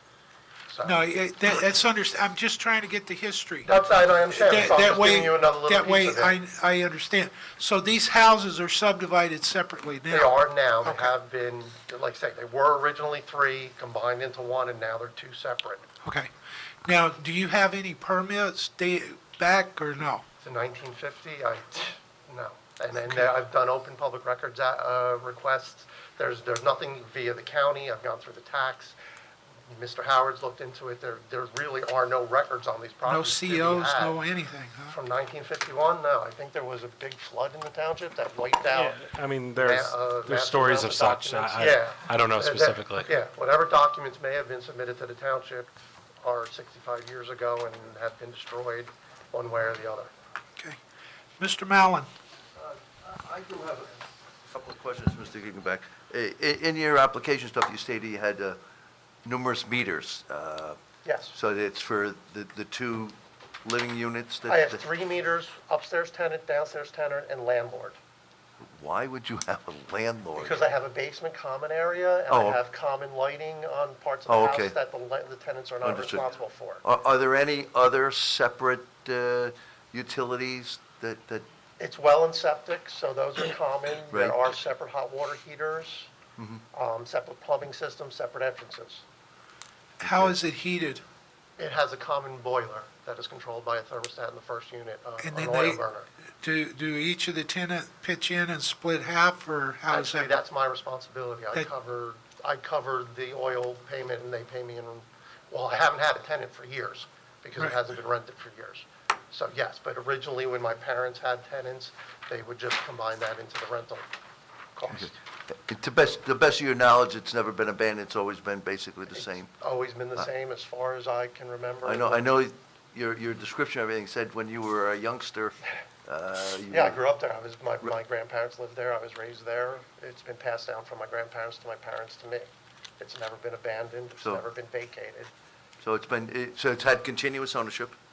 So- No, it- that- that's under, I'm just trying to get the history. That's, I I understand, That so I'm that just way, giving you another little that way, piece of it. I, I understand. So these houses are subdivided separately now? They are now, they Okay. have been, like I say, they were originally three, combined into one, and now they're two separate. Okay. Now, do you have any permits da- back or no? It's in 1950, I, no. And then there- I've done open public records uh, uh, requests, there's, there's nothing via the county, I've gone through the tax. Mr. Howard's looked into it, there, there really are no records on these No properties. to be COs, no had. anything, huh? From 1951, no, I think there was a big flood in the township that wiped out I mean, there's, Ma- uh, there's master stories of development such. I- documents. I, Yeah. I don't know Uh, that- specifically. Yeah, whatever documents may have been submitted to the township are 65 years ago and have been destroyed one way or the other. Okay. Mr. Mallon, I do have a couple of questions, Mr. Giegenbeck. I- i- In your application stuff, you stated you had uh, numerous meters, uh, Yes. so that's for the the two living units that... I have three meters, upstairs tenant, downstairs tenant, and landlord. Why would you have a landlord? Because I have a basement common area and I Oh. have common lighting on parts of Oh, the okay. house that the la- the tenants are not Understood. Oh. responsible for. Are are there any other separate uh, utilities that, that? It's well and septic, so those are common. Right. Mm-hmm. There are separate hot water heaters, um, separate plumbing systems, separate entrances. how is it heated? It has a common boiler that is controlled by a thermostat in the first unit, uh, And an then oil they- burner. Do, do each of the tenant pitch in and split half, or how does Actually, that? that's my responsibility. I That- cover, I cover the oil payment and they pay me in, well, I haven't had a tenant for years because it Right. hasn't been rented for years. So yes, but originally when my parents had tenants, they would just combine that into the rental cost. To best, the best of your knowledge, it's never been abandoned, it's always been basically the same? Always been the same as far as I can remember. I know, I know your, your description of everything said when you were a youngster, uh, you Yeah, I were- grew up there. I was, my, my grandparents lived there. I was raised there. It's been passed down from my grandparents to my parents to me. It's never been abandoned. It's So- never been vacated. So it's been, it- so it's had continuous ownership?